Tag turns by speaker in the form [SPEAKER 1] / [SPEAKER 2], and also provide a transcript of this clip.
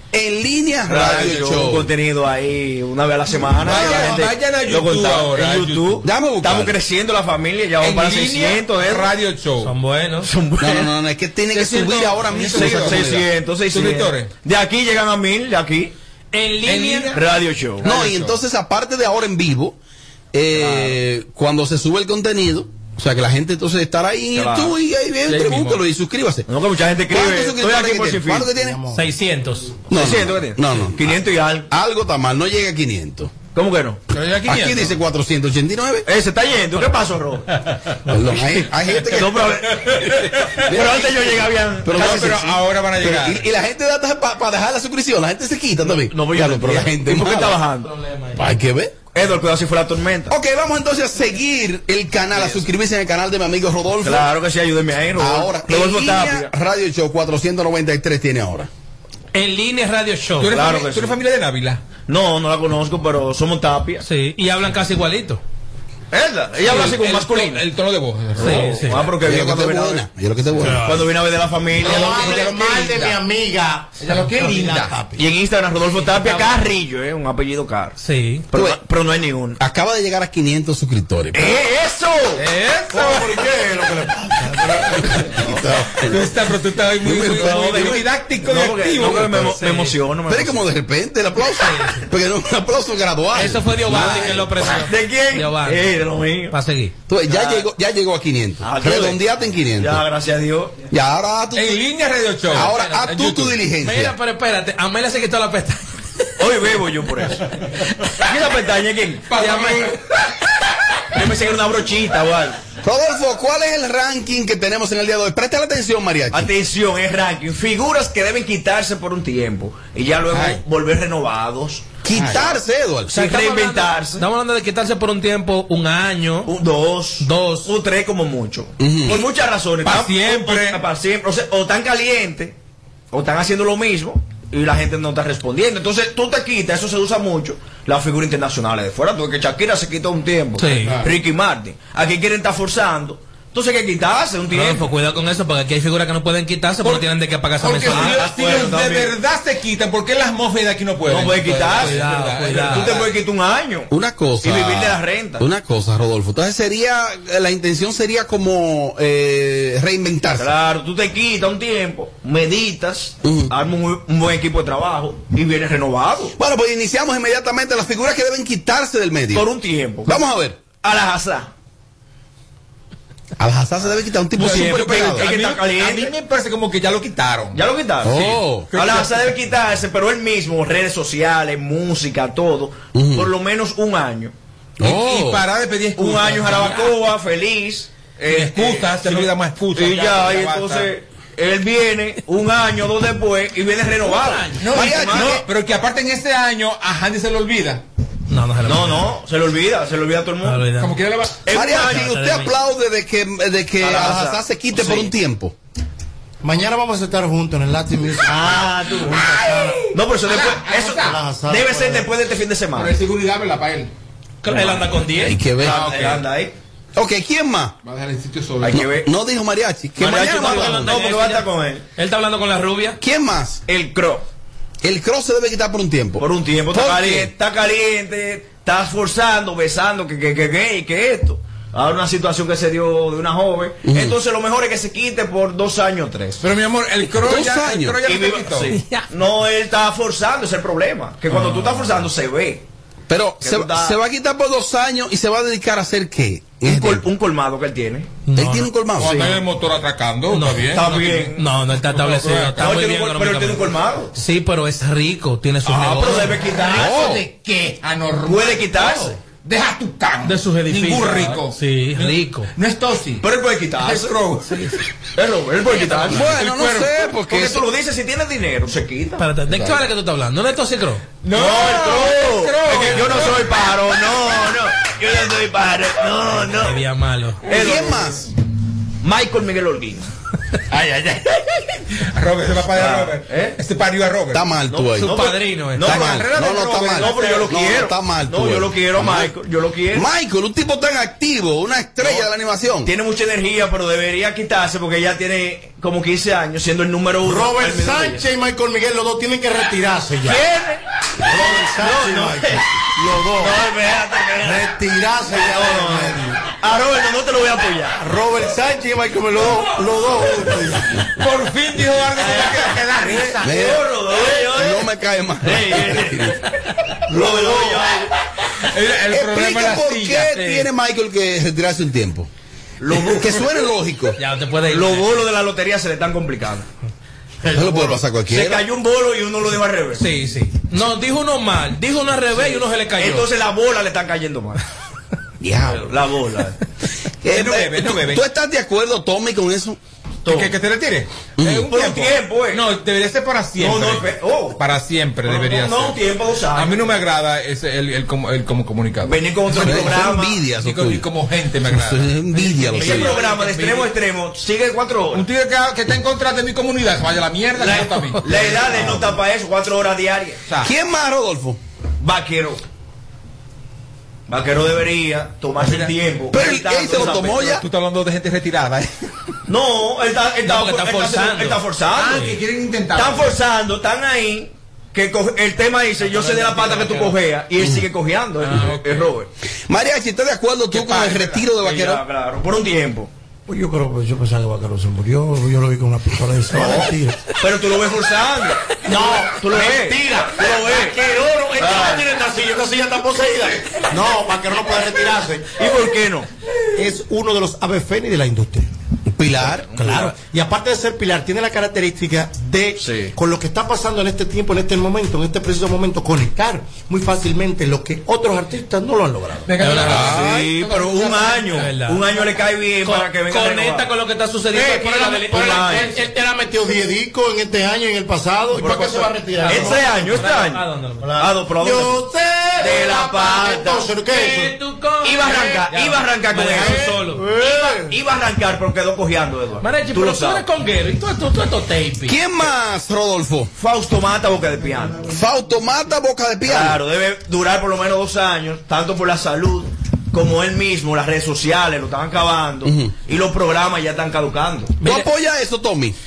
[SPEAKER 1] En línea Radio, Show.
[SPEAKER 2] contenido ahí una vez a la semana.
[SPEAKER 3] Vayan-
[SPEAKER 2] La gente
[SPEAKER 3] vayan a
[SPEAKER 2] lo
[SPEAKER 3] YouTube ahora,
[SPEAKER 2] En YouTube. Estamos creciendo la familia, ya vamos
[SPEAKER 3] En
[SPEAKER 2] para
[SPEAKER 3] línea,
[SPEAKER 2] 600 de
[SPEAKER 3] Radio Show.
[SPEAKER 4] Son buenos.
[SPEAKER 2] Son
[SPEAKER 1] No,
[SPEAKER 2] buenos.
[SPEAKER 1] no, no, no, es que tiene que
[SPEAKER 3] 600
[SPEAKER 1] subir ahora mismo.
[SPEAKER 3] Sí,
[SPEAKER 1] esa comunidad.
[SPEAKER 2] 600, 600.
[SPEAKER 3] Suscriptores.
[SPEAKER 2] De aquí llegan a 1000, de aquí.
[SPEAKER 4] En línea.
[SPEAKER 2] Radio Show.
[SPEAKER 1] No,
[SPEAKER 3] Radio
[SPEAKER 1] y
[SPEAKER 3] Show.
[SPEAKER 1] entonces, aparte de ahora en vivo, eh, cuando se sube el contenido, o sea, que la gente entonces estará ahí en
[SPEAKER 2] Claro.
[SPEAKER 1] YouTube y ahí bien,
[SPEAKER 3] Sí,
[SPEAKER 1] pregúntalo
[SPEAKER 3] mismo.
[SPEAKER 1] y suscríbase.
[SPEAKER 2] No, que mucha gente
[SPEAKER 1] ¿Cuántos
[SPEAKER 2] escribe. Estoy aquí
[SPEAKER 1] que
[SPEAKER 2] por
[SPEAKER 1] ¿Cuántos que tiene?
[SPEAKER 4] 600.
[SPEAKER 1] No,
[SPEAKER 2] 600
[SPEAKER 1] no,
[SPEAKER 2] que tiene.
[SPEAKER 1] no, no.
[SPEAKER 2] 500 y algo.
[SPEAKER 1] Algo está mal, no llega a 500.
[SPEAKER 2] ¿Cómo que no?
[SPEAKER 3] Pero
[SPEAKER 1] Aquí
[SPEAKER 3] 500.
[SPEAKER 1] dice 489.
[SPEAKER 2] Eh, se está yendo. ¿Qué pasó, Ro?
[SPEAKER 1] Perdón, hay, hay gente que.
[SPEAKER 2] No, pero, pero antes yo llegué, habían.
[SPEAKER 1] Pero
[SPEAKER 3] No, pero ahora van a
[SPEAKER 1] pero-
[SPEAKER 3] llegar.
[SPEAKER 1] y, y la gente da para dejar la suscripción, la gente se quita también.
[SPEAKER 2] No, pero, yo
[SPEAKER 1] lo- pero la gente.
[SPEAKER 2] ¿Y por qué está bajando?
[SPEAKER 1] Hay que ver.
[SPEAKER 2] Edward, cuidado si fue la tormenta.
[SPEAKER 1] Ok, vamos entonces a seguir el canal, a suscribirse en el canal de mi amigo Rodolfo.
[SPEAKER 2] Claro que sí, ayúdenme ahí, Rodolfo.
[SPEAKER 1] Ahora,
[SPEAKER 2] Rodolfo
[SPEAKER 1] en línea,
[SPEAKER 2] Tapia.
[SPEAKER 1] Radio Show 493 tiene ahora.
[SPEAKER 4] En línea Radio Show.
[SPEAKER 3] ¿Tú eres,
[SPEAKER 2] Claro
[SPEAKER 3] fami-
[SPEAKER 2] que
[SPEAKER 3] tú eres
[SPEAKER 2] sí.
[SPEAKER 3] familia de Návila?
[SPEAKER 2] No, no la conozco, pero somos Tapia.
[SPEAKER 4] Sí, y hablan casi igualito.
[SPEAKER 2] ¿Verdad? Ella habla así como
[SPEAKER 3] tono- El tono de voz.
[SPEAKER 4] Sí, sí.
[SPEAKER 2] Ah, pero que bien cuando
[SPEAKER 1] te
[SPEAKER 2] vino a ver.
[SPEAKER 1] Ella lo que te buena.
[SPEAKER 2] Cuando vine a ver de la familia.
[SPEAKER 5] No mal de mi amiga.
[SPEAKER 3] Ella lo que linda.
[SPEAKER 2] Y en Instagram, Rodolfo Tapia Carrillo, ¿eh? Un apellido caro.
[SPEAKER 4] Sí.
[SPEAKER 2] Pero, no- hay ni uno.
[SPEAKER 1] Acaba de llegar a 500 suscriptores.
[SPEAKER 2] ¡Eh, eso!
[SPEAKER 3] Eso.
[SPEAKER 2] ¿Por qué? Lo que le
[SPEAKER 3] Tú estás, pero tú estás muy, didáctico y activo.
[SPEAKER 2] me, emociono.
[SPEAKER 1] Pero es como de repente el aplauso. Porque no un aplauso gradual.
[SPEAKER 4] Eso fue Giovanni que lo prestó.
[SPEAKER 2] ¿De quién?
[SPEAKER 4] Giovanni.
[SPEAKER 2] Lo mío.
[SPEAKER 4] Para seguir.
[SPEAKER 1] Tú ves, ya, llegó, ya llegó a 500.
[SPEAKER 2] Ah.
[SPEAKER 1] Redondeate en 500.
[SPEAKER 2] Ya,
[SPEAKER 1] Ya,
[SPEAKER 2] gracias a Dios.
[SPEAKER 1] ahora haz tu,
[SPEAKER 3] En línea Radio Show.
[SPEAKER 1] ahora haz tú tu diligencia.
[SPEAKER 4] Mira, pero espérate. Amelia se quitó la pestaña.
[SPEAKER 2] Hoy bebo yo por eso. ¿Quién la pestaña? ¿Quién?
[SPEAKER 3] Pásame.
[SPEAKER 2] Yo me seguí una brochita o algo.
[SPEAKER 1] Rodolfo, ¿cuál es el ranking que tenemos en el día de hoy? Presta la atención, Mariachi.
[SPEAKER 2] Atención, es ranking. Figuras que deben quitarse por un tiempo y ya luego
[SPEAKER 3] Ay.
[SPEAKER 2] volver renovados.
[SPEAKER 1] Quitarse, Eduardo.
[SPEAKER 4] Sea,
[SPEAKER 2] reinventarse.
[SPEAKER 4] Estamos hablando de quitarse por un tiempo, un año.
[SPEAKER 2] Un dos.
[SPEAKER 4] Dos.
[SPEAKER 2] Un tres como mucho. Por muchas razones.
[SPEAKER 3] Siempre.
[SPEAKER 2] Para siempre. O, sea, o están calientes, o están haciendo lo mismo, y la gente no está respondiendo. Entonces tú te quitas, eso se usa mucho, las figuras internacionales de fuera. Tú, que Shakira se quitó un tiempo.
[SPEAKER 4] Sí.
[SPEAKER 2] Ricky Martin. Aquí quieren estar forzando. Entonces hay que quitarse un tiempo.
[SPEAKER 4] Rodolfo, cuidado con eso, porque aquí hay figuras que no pueden quitarse porque tienen de que pagar esa
[SPEAKER 3] Porque si,
[SPEAKER 4] mensualidad.
[SPEAKER 3] si
[SPEAKER 2] bueno,
[SPEAKER 3] de
[SPEAKER 2] también.
[SPEAKER 3] verdad se quitan, ¿por qué las mofes de aquí no pueden?
[SPEAKER 2] No puede quitarse.
[SPEAKER 4] Cuidado, cuidado.
[SPEAKER 2] Tú te puedes quitar un año.
[SPEAKER 1] Una cosa.
[SPEAKER 2] Y vivir de la renta.
[SPEAKER 1] Una cosa, Rodolfo. Entonces sería, la intención sería como eh, reinventarse.
[SPEAKER 2] Claro, tú te quitas un tiempo, meditas,
[SPEAKER 1] Ujú.
[SPEAKER 2] armas un, un buen equipo de trabajo y vienes renovado.
[SPEAKER 1] Bueno, pues iniciamos inmediatamente las figuras que deben quitarse del medio.
[SPEAKER 2] Por un tiempo.
[SPEAKER 1] Vamos a ver.
[SPEAKER 2] A la Hazá.
[SPEAKER 1] Al Hazard se debe quitar un tipo súper pegado.
[SPEAKER 2] Es que
[SPEAKER 3] a, mí, a me parece como que ya lo quitaron.
[SPEAKER 2] Ya lo quitaron.
[SPEAKER 1] Oh.
[SPEAKER 2] Sí. A la Hazá debe quitarse, pero él mismo, redes sociales, música, todo, por lo menos un año.
[SPEAKER 3] Y-
[SPEAKER 1] Oh.
[SPEAKER 3] Y, para de pedir excusas.
[SPEAKER 2] Un año Jarabacoa, feliz.
[SPEAKER 3] Sin excusas, se le olvida más excusas.
[SPEAKER 2] Y
[SPEAKER 3] ya,
[SPEAKER 2] y entonces él viene un año, dos después, y viene renovado.
[SPEAKER 3] No, y- pero que aparte en ese año a Handy se le olvida.
[SPEAKER 4] No, no se lo
[SPEAKER 2] No, no, se le olvida, se le olvida a todo el mundo.
[SPEAKER 3] Como quiera le va.
[SPEAKER 2] Año-
[SPEAKER 1] usted aplaude de que, de que
[SPEAKER 2] A la
[SPEAKER 1] Al
[SPEAKER 2] Hazard.
[SPEAKER 1] Hazard se quite
[SPEAKER 2] Sí.
[SPEAKER 1] por un tiempo.
[SPEAKER 5] Mañana vamos a estar juntos en el Latin Music.
[SPEAKER 2] Ah, tú. No, pero eso después, eso
[SPEAKER 5] la
[SPEAKER 2] debe ser después de este fin de
[SPEAKER 3] Pero
[SPEAKER 2] semana.
[SPEAKER 3] es seguridad, ¿verdad? Para él.
[SPEAKER 4] Él anda con 10.
[SPEAKER 1] Hay que ver.
[SPEAKER 2] Ah,
[SPEAKER 3] ok.
[SPEAKER 2] él anda ahí.
[SPEAKER 1] Ok, ¿quién más?
[SPEAKER 3] Va a dejar el sitio solo.
[SPEAKER 2] Hay que ver.
[SPEAKER 1] No dijo Mariachi. Que
[SPEAKER 2] Mariachi
[SPEAKER 1] mañana
[SPEAKER 2] no,
[SPEAKER 1] va a
[SPEAKER 2] no,
[SPEAKER 1] hablar.
[SPEAKER 2] no, porque va a estar con él.
[SPEAKER 4] Él está hablando con la rubia.
[SPEAKER 1] ¿Quién más?
[SPEAKER 2] El Cro.
[SPEAKER 1] El cross se debe quitar por un tiempo.
[SPEAKER 2] Por un tiempo,
[SPEAKER 1] ¿Por
[SPEAKER 2] está caliente, está caliente, está esforzando, besando, que que que que, que esto. Ahora una situación que se dio de una joven. Entonces lo mejor es que se quite por dos años, tres.
[SPEAKER 3] Pero mi amor, el Cro
[SPEAKER 1] Dos
[SPEAKER 3] ya, el
[SPEAKER 1] años.
[SPEAKER 3] Cro ya
[SPEAKER 2] viva-
[SPEAKER 3] quitó.
[SPEAKER 2] sí. No, él está forzando, ese es el problema. Que cuando tú estás forzando se ve.
[SPEAKER 1] Pero se,
[SPEAKER 2] estás-
[SPEAKER 1] se va a quitar por dos años y se va a dedicar a hacer qué?
[SPEAKER 2] Un, col- un colmado que él tiene.
[SPEAKER 1] Él tiene un colmado.
[SPEAKER 3] Cuando está en el motor atracando, está bien.
[SPEAKER 2] Está
[SPEAKER 3] No,
[SPEAKER 2] bien.
[SPEAKER 4] No, no está establecido. Está
[SPEAKER 2] No, él
[SPEAKER 4] muy
[SPEAKER 2] tiene
[SPEAKER 4] bien
[SPEAKER 2] un col- pero él tiene un colmado.
[SPEAKER 4] Sí, pero es rico, tiene sus
[SPEAKER 2] Ah, pero
[SPEAKER 4] negocios.
[SPEAKER 2] debe quitar.
[SPEAKER 3] ¿Eso de qué? Anormal.
[SPEAKER 2] Puede quitarse.
[SPEAKER 3] Deja tu can.
[SPEAKER 4] De sus edificios.
[SPEAKER 3] Ningún rico.
[SPEAKER 4] Sí, rico.
[SPEAKER 3] No es Tosi.
[SPEAKER 2] Pero él puede quitarse.
[SPEAKER 3] Es Crow.
[SPEAKER 2] Es Robert, él puede quitarse.
[SPEAKER 1] Bueno,
[SPEAKER 3] El
[SPEAKER 1] no sé, porque
[SPEAKER 2] Porque
[SPEAKER 1] eso-
[SPEAKER 2] tú lo dices, si tienes dinero, se quita.
[SPEAKER 4] Espérate, ¿de qué vale que tú estás hablando? ¿No es Toxicro?
[SPEAKER 3] No,
[SPEAKER 2] No, el Crow.
[SPEAKER 3] Crow.
[SPEAKER 2] Es que yo no soy pájaro, no, no. Yo no soy pájaro, no, no.
[SPEAKER 4] Día malo.
[SPEAKER 1] ¿Quién más?
[SPEAKER 2] Michael Miguel Holguín.
[SPEAKER 3] Ay, ay, ay. Robert, ese papá de
[SPEAKER 2] Ah,
[SPEAKER 3] Robert.
[SPEAKER 2] ¿eh?
[SPEAKER 3] Este parió a Robert.
[SPEAKER 1] Está mal tú ahí.
[SPEAKER 4] Su
[SPEAKER 2] No, pero-
[SPEAKER 4] padrino es.
[SPEAKER 2] No,
[SPEAKER 1] Está
[SPEAKER 2] pero
[SPEAKER 1] mal. No, no, está mal.
[SPEAKER 2] No, pero yo lo
[SPEAKER 1] No,
[SPEAKER 2] quiero.
[SPEAKER 1] está mal tú,
[SPEAKER 2] No, yo lo quiero. Michael. Yo lo quiero.
[SPEAKER 1] Michael, un tipo tan activo, una estrella de la animación.
[SPEAKER 2] Tiene mucha energía, pero debería quitarse porque ya tiene como 15 años siendo el número uno.
[SPEAKER 5] Robert Sánchez y Michael Miguel, los dos tienen que retirarse ya.
[SPEAKER 2] ¿Quién?
[SPEAKER 5] Robert Sánchez
[SPEAKER 2] No, no.
[SPEAKER 5] y Michael. Los dos.
[SPEAKER 2] No, espérate, espérate.
[SPEAKER 5] Retirarse ya. del medio.
[SPEAKER 2] A Robert no, te lo voy a apoyar.
[SPEAKER 5] Robert Sánchez y Michael los dos, los dos juntos.
[SPEAKER 3] Por fin dijo algo que, que da risa.
[SPEAKER 1] Mira, no me cae
[SPEAKER 2] ey. Robert, yo-
[SPEAKER 3] El, el problema es
[SPEAKER 1] Explica
[SPEAKER 3] la
[SPEAKER 1] por
[SPEAKER 3] silla.
[SPEAKER 1] qué tiene Michael que retirarse un tiempo. que suene lógico.
[SPEAKER 4] Ya te puede ir.
[SPEAKER 2] Los bolos de la lotería se le están complicando.
[SPEAKER 1] Eso lo puede pasar a
[SPEAKER 2] Se
[SPEAKER 1] cualquiera.
[SPEAKER 2] cayó un bolo y uno lo dejó al revés.
[SPEAKER 4] Sí, sí. No, dijo uno mal. Dijo uno al revés y uno se le cayó.
[SPEAKER 2] Entonces la bola le están cayendo mal.
[SPEAKER 1] Diablo.
[SPEAKER 2] La bola.
[SPEAKER 3] No bebe, no
[SPEAKER 1] ¿tú-
[SPEAKER 3] bebe.
[SPEAKER 1] ¿Tú estás de acuerdo, Tommy, con eso?
[SPEAKER 3] ¿Que, que, que te retire? Eh, un
[SPEAKER 2] Por un tiempo, eh.
[SPEAKER 3] No, debería ser para siempre.
[SPEAKER 2] No, no, espe- oh.
[SPEAKER 3] Para siempre
[SPEAKER 2] No,
[SPEAKER 3] debería
[SPEAKER 2] no, no,
[SPEAKER 3] ser.
[SPEAKER 2] un tiempo, dos años.
[SPEAKER 3] A mí no me agrada ese, el, el, como, el como comunicador.
[SPEAKER 2] Venir con otro programa.
[SPEAKER 1] envidia,
[SPEAKER 3] Y, con- y
[SPEAKER 1] tuyo.
[SPEAKER 3] como gente me agrada.
[SPEAKER 1] Eso es envidia lo
[SPEAKER 2] Ese
[SPEAKER 1] tuyo.
[SPEAKER 2] programa de extremo a extremo sigue cuatro horas.
[SPEAKER 3] Un tío que, que está en contra de mi comunidad, vaya la mierda, que no está a mí.
[SPEAKER 2] La, la edad de no está para eso, cuatro horas diarias.
[SPEAKER 3] O sea,
[SPEAKER 1] ¿Quién más, Rodolfo?
[SPEAKER 2] Vaquero. Vaquero debería tomarse el tiempo.
[SPEAKER 1] Pero él- él se lo tomó ya.
[SPEAKER 3] Tú estás hablando de gente retirada, ¿eh?
[SPEAKER 2] No, él está, él está,
[SPEAKER 4] No, está forzando.
[SPEAKER 2] él está forzando.
[SPEAKER 3] Ah, que quieren intentar.
[SPEAKER 2] Están forzando, están ahí. Que coge- el tema dice, yo sé de la pata que tú cojeas. Y él sigue cojeando, el, el Robert.
[SPEAKER 1] Mariachi, ¿estás de acuerdo tú con el retiro de
[SPEAKER 2] Sí, ya,
[SPEAKER 1] Vaquero?
[SPEAKER 2] claro, por un tiempo.
[SPEAKER 5] Pues yo creo que yo pensaba que Vaquero se murió. Yo lo vi con una pistola de esa. Mentira.
[SPEAKER 2] Pero tú lo ves forzando.
[SPEAKER 5] No,
[SPEAKER 2] tú lo ves.
[SPEAKER 5] Mentira.
[SPEAKER 2] Tú lo ves.
[SPEAKER 5] Vaquero no, es que
[SPEAKER 2] Ah.
[SPEAKER 5] no tiene esta silla, esta silla está poseída. No, Vaquero no puede retirarse.
[SPEAKER 2] ¿Y por qué no?
[SPEAKER 5] Es uno de los ave de la industria.
[SPEAKER 1] Pilar.
[SPEAKER 5] Claro. Y aparte de ser pilar, tiene la característica de, con lo que está pasando en este tiempo, en este momento, en este preciso momento, conectar muy fácilmente lo que otros artistas no lo han logrado.
[SPEAKER 2] Sí, pero un año, un año le cae bien
[SPEAKER 4] Con-
[SPEAKER 2] para que venga a
[SPEAKER 4] conecta con lo que está sucediendo
[SPEAKER 5] Eh,
[SPEAKER 4] aquí la la-
[SPEAKER 5] él- él- él ha metido 10 discos en este año y en el pasado. ¿Y por qué se va a retirar?
[SPEAKER 2] Este año, este año. No, pero ¿a dónde?
[SPEAKER 5] Yo sé
[SPEAKER 2] de la pata.
[SPEAKER 5] Entonces, ¿qué es eso?
[SPEAKER 2] Iba a arrancar, iba a arrancar con eso.
[SPEAKER 4] solo.
[SPEAKER 2] Iba, iba a arrancar, pero quedó cojeando, Eduardo.
[SPEAKER 4] Marechi,
[SPEAKER 2] Tú
[SPEAKER 4] pero
[SPEAKER 2] lo
[SPEAKER 4] tú
[SPEAKER 2] sabes.
[SPEAKER 4] eres conguero y tú tú- tú estos tapes.
[SPEAKER 1] ¿Quién más, Rodolfo?
[SPEAKER 2] Fausto Mata, boca de piano.
[SPEAKER 1] Fausto Mata, boca de piano.
[SPEAKER 2] Claro, debe durar por lo menos dos años, tanto por la salud como él mismo, las redes sociales lo están acabando y los programas ya están caducando.
[SPEAKER 1] ¿Tú apoyas eso, Tommy?